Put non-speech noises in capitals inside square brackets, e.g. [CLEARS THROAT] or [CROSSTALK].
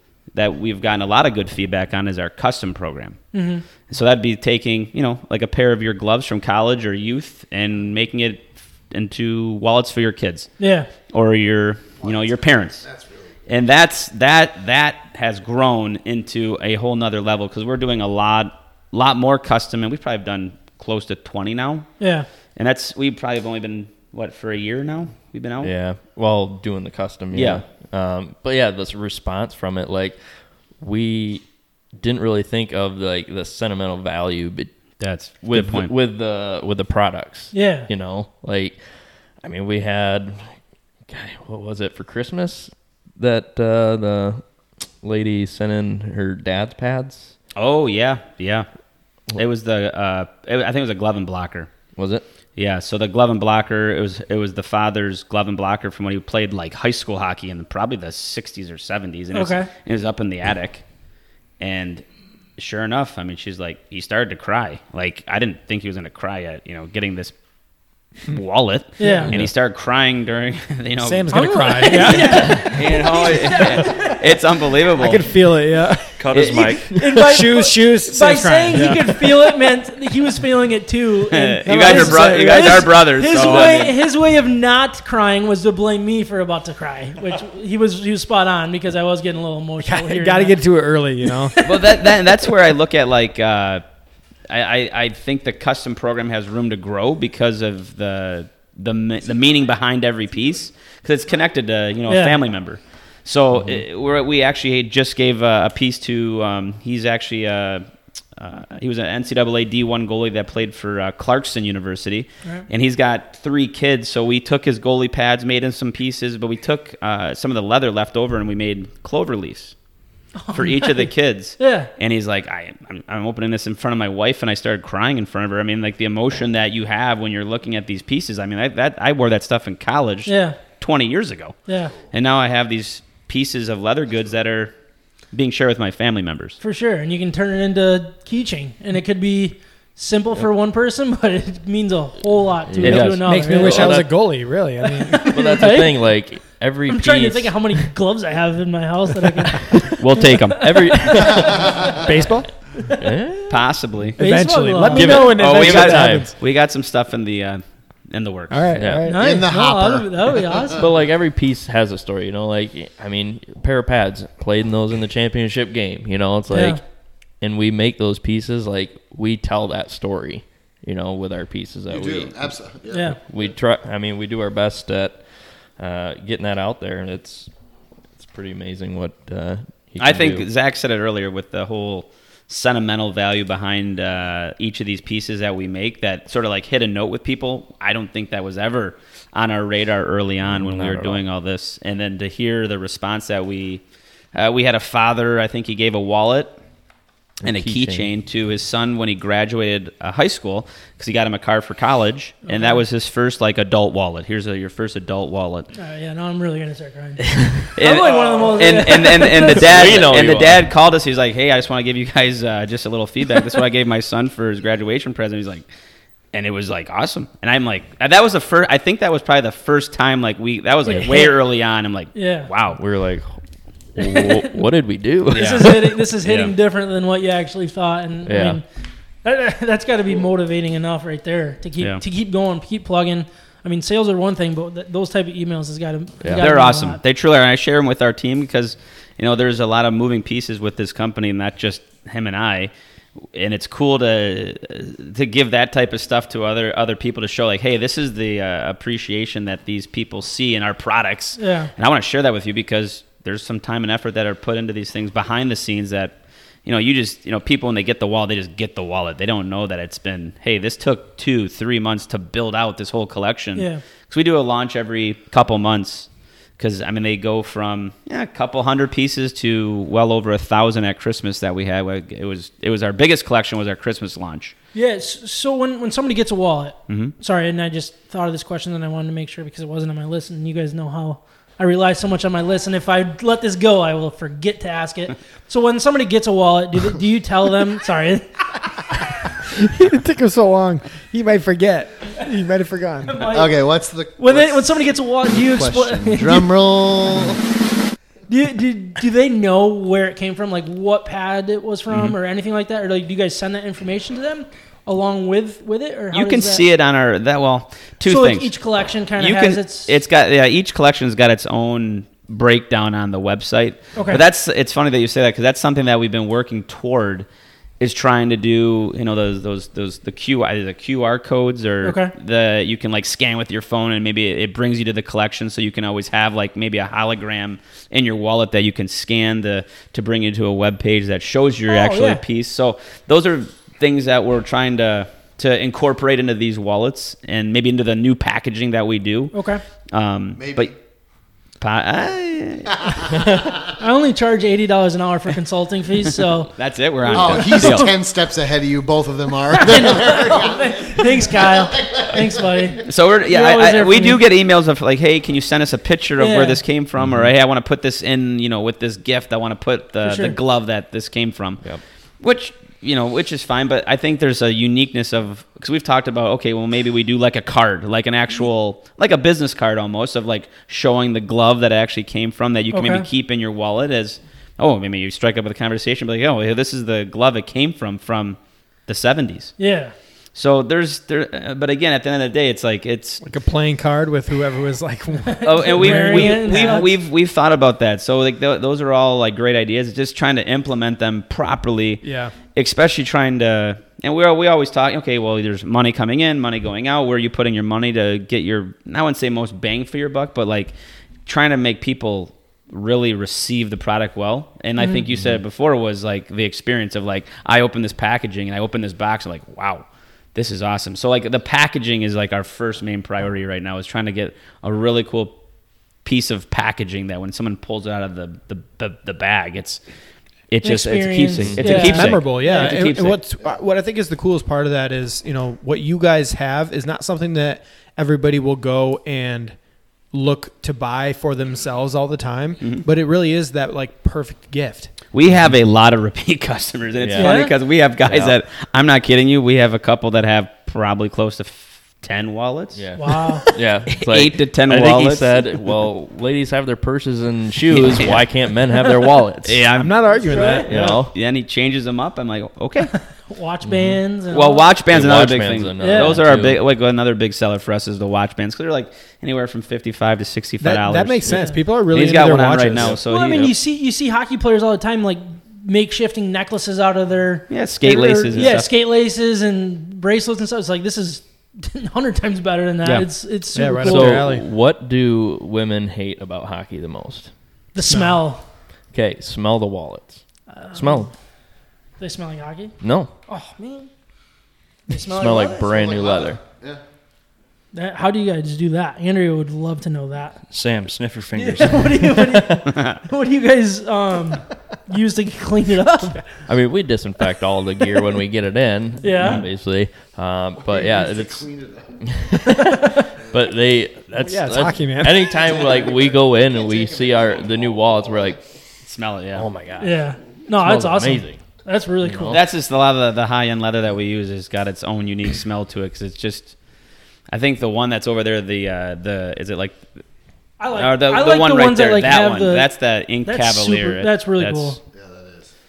that we've gotten a lot of good feedback on is our custom program mm-hmm. so that'd be taking you know like a pair of your gloves from college or youth and making it into wallets for your kids yeah, or your you know your parents and that's that that has grown into a whole nother level because we're doing a lot lot more custom and we've probably done close to 20 now yeah. and that's we probably have only been what for a year now we've been out Yeah, while doing the custom. Yeah. Um, but yeah, this response from it, like we didn't really think of like the sentimental value, but that's a with good point with the with the products. Yeah. You know, like I mean, we had God, what was it for Christmas that uh, the lady sent in her dad's pads? Oh yeah, yeah. It was the uh, it, I think it was a glove and blocker. Was it? Yeah, so the glove and blocker it was it was the father's glove and blocker from when he played like high school hockey in probably the '60s or '70s, and it was, Okay. it was up in the attic, and sure enough, I mean, she's like he started to cry. Like I didn't think he was gonna cry at you know getting this wallet, [LAUGHS] Yeah. and he started crying during [LAUGHS] you know Sam's Oh. [LAUGHS] gonna cry. Yeah, you know, it's unbelievable. I can feel [LAUGHS] it. Yeah, Cut his mic. [LAUGHS] And by, shoes, shoes. by Sam's crying, saying yeah. he could feel it meant that he was feeling it [LAUGHS] too. and- You guys are bro- you guys His- are brothers, His so, I way, mean- his way of not crying was to blame me for about to cry, which he was he was spot on because I was getting a little [LAUGHS] emotional. you hearing got to that. get to it early, [LAUGHS] you know. well, that, that that's where I look at like uh, I, I I think the custom program has room to grow because of the the me- the meaning behind every piece because it's connected to you know Yeah. a family member. So eh, we're, we actually just gave uh, a piece to um, he's actually uh, uh, he was an NCAA D1 goalie that played for uh, Clarkson University, and he's got three kids. So we took his goalie pads, made him some pieces, but we took uh, some of the leather left over and we made clover leaves for each of the kids. [LAUGHS] Yeah. And he's like, I, I'm, I'm opening this in front of my wife, and I started crying in front of her. I mean, like the emotion that you have when you're looking at these pieces. I mean, I, that I wore that stuff in college, Yeah. 20 years ago, Yeah. and now I have these pieces of leather goods that are being shared with my family members. For sure, and you can turn it into keychain, and it could be simple for one person, [LAUGHS] but it means a whole lot to, It to does. another. Makes me yeah. wish I Well, was a that- goalie. Really, [LAUGHS] I mean, Well, that's the Right? thing. Like every I'm piece, trying to think of how many gloves I have in my house that I can. We'll [LAUGHS] take them, every [LAUGHS] baseball. Eh? possibly. Baseball Eventually, glove. let me Give it- know when oh, we eventually got that time. happens. We got some stuff in the uh, in the works. All right, Yeah. all right. Nice. In the No, hopper. that would- That would be [LAUGHS] awesome. but like every piece has a story, you know. Like I mean, pair of pads played in those in the championship game. You know, it's like, Yeah. and we make those pieces like we tell that story. You know, with our pieces that we absolutely. Yeah. we try. I mean, we do our best at uh, getting that out there, and it's it's pretty amazing what uh, [LAUGHS] you I can think [LAUGHS] do. Zach said it earlier with the whole sentimental value behind uh, each of these pieces that we make that sort of like hit a note with people. I don't think that was ever on our radar early on when Not we at were all. doing all this. And then to hear the response that we uh, we had a father, I think he gave a wallet and a keychain. keychain to his son when he graduated uh, high school because he got him a car for college and that was his first like adult wallet here's a, your first adult wallet All right, yeah, no, I'm really gonna start crying. and, I'm like one of the most- and, and, and, and the dad We know and you the are. dad called us. He's like, "Hey, I just want to give you guys uh, just a little feedback. This is what I gave my son for his graduation present." He's like, and it was like awesome. And I'm like, and that was the first. I think that was probably the first time like we that was like Yeah. way early on. I'm like, Yeah. wow. we're like, "Wh- what did we do? This Yeah. is hitting, this is hitting Yeah. different than what you actually thought, and I Yeah. mean, that, that's got to be motivating enough right there to keep Yeah. to keep going, keep plugging. I mean, sales are one thing, but th- those type of emails has got to. They're awesome. They truly are. And I share them with our team because, you know, there's a lot of moving pieces with this company, not just him and I. And it's cool to to give that type of stuff to other other people to show like, hey, this is the uh, appreciation that these people see in our products. Yeah. And I want to share that with you because there's some time and effort that are put into these things behind the scenes that, you know, you just you know people when they get the wallet, they just get the wallet. They don't know that it's been hey, this took two three months to build out this whole collection. Yeah. Because we do a launch every couple months. Because I mean, they go from yeah, a couple hundred pieces to well over a thousand at Christmas that we had. Like, It was it was our biggest collection was our Christmas launch. Yeah. s- So when when somebody gets a wallet, Mm-hmm. sorry, and I just thought of this question, and I wanted to make sure because it wasn't on my list, and you guys know how I rely so much on my list, and if I let this go, I will forget to ask [LAUGHS] it. so when somebody gets a wallet, do, they, do you tell them? Sorry, it took him so long. He might forget. He might have forgotten. Okay, what's the when they, when what's somebody gets a wallet, do you the explain? [LAUGHS] question? [LAUGHS] Drum roll. Do, do, do they know where it came from, like what pad it was Mm-hmm. from, or anything like that, or like do you guys send that information to them along with with it, or how you can see it on our that well two so like, things. each collection kind of you has can its it's got yeah each collection's got its own breakdown on the website Okay. but that's it's funny that you say that because that's something that we've been working toward is trying to do you know those those those the q either the qr codes or Okay. the you can like scan with your phone and maybe it, it brings you to the collection so you can always have like maybe a hologram in your wallet that you can scan the to bring you to a web page that shows your Oh, actual yeah. piece so those are things that we're trying to to incorporate into these wallets and maybe into the new packaging that we do okay. um, Oh, Maybe. But Pa- I- I only charge eighty dollars an hour for consulting fees, [LAUGHS] so that's it. We're on. Oh, Good he's deal. ten steps ahead of you. Both of [LAUGHS] them are. thanks, Kyle. Thanks, buddy. So we're, yeah, You're always I, I, there for we me. do get emails of like, hey, can you send us a picture of Yeah. where this came from, or hey, I want to put this in, you know, with this gift, I want to put the, For sure. the glove that this came from, which you know, which is fine, but I think there's a uniqueness of because we've talked about okay, well maybe we do like a card, like an actual, like a business card almost of like showing the glove that it actually came from that you can maybe Okay. keep in your wallet as oh maybe you strike up with a conversation, but like oh this is the glove it came from from the 70s. Yeah, So there's there, uh, but again at the end of the day, it's like it's Like a playing card with whoever was like. [LAUGHS] Oh, and we've Wearing it we've, and we've stuff. we've we've thought about that. So like th- those are all like great ideas. It's just trying to implement them properly. Yeah. Especially trying to, and we are we always talk. Okay, well, there's money coming in, money going out. Where are you putting your money to get your? I wouldn't say most bang for your buck, but like trying to make people really receive the product well. And I think you said it before was like the experience of like I open this packaging and I open this box and like wow. This is awesome. So like the packaging is like our first main priority right now is trying to get a really cool piece of packaging that when someone pulls it out of the the, the, the bag, it's it An just it's a experience. keepsake. It's Yeah. a keepsake. memorable. Yeah, it's And- a and, keepsake. what's uh, what I think is the coolest part of that is you know what you guys have is not something that everybody will go and look to buy for themselves all the time, but it really is that like perfect gift. we have a lot of repeat [LAUGHS] customers, and it's Yeah. funny Yeah? because we have guys Yeah. that I'm not kidding you. We have a couple that have probably close to f- ten wallets. Yeah. wow. [LAUGHS] Yeah, it's Eight to ten I wallets. Think he said, "Well, ladies have their purses and shoes. Why can't men have their [LAUGHS] wallets?" Yeah, I'm I'm, not arguing that. you know. yeah, and he changes them up. I'm like, okay. Watch bands. And Mm-hmm. Well, all- watch bands Yeah, another watch big bands thing. another Those one, are our too. big like another big seller for us is the watch bands because they're like anywhere from fifty five to sixty five That, dollars. that makes sense. People are And really he's into got their one on watches. right now. So well, I he- mean, you see, you see hockey players all the time, like makeshifting necklaces out of their Yeah, skate their- laces and yeah, stuff. skate laces and bracelets and stuff. It's like this is [LAUGHS] hundred times better than that. Yeah. It's it's Yeah, super right up cool. there. So, alley. what do women hate about hockey the most? the smell. Okay, smell the wallets. smell 'em. They Uh, smell like hockey. No, Oh man, they [LAUGHS] smell, smell like, like brand new leather. leather. How do you guys do that? Andrea would love to know that. Sam, sniff your [LAUGHS] fingers. what, do you, what, do you, [LAUGHS] what do you guys um, use to clean it up? I mean, we disinfect all the gear when we get it in. [LAUGHS] Yeah. obviously. Um, but yeah, it's. [LAUGHS] but they that's Oh, Yeah, it's that's- hockey, man. [LAUGHS] Anytime like we go in and we see our the new wallets, we're like, smell it. Yeah. oh my god, Yeah, no, that's smells awesome. amazing. That's really cool. That's just a lot of the, the high end leather that we use has got its [CLEARS THROAT] own unique smell to it because it's just. I think the one that's over there, the uh, the is it like I like, or the, I the like one the right ones there, that like that have one. the that's the Ink that's super- Cavalier. that's really cool.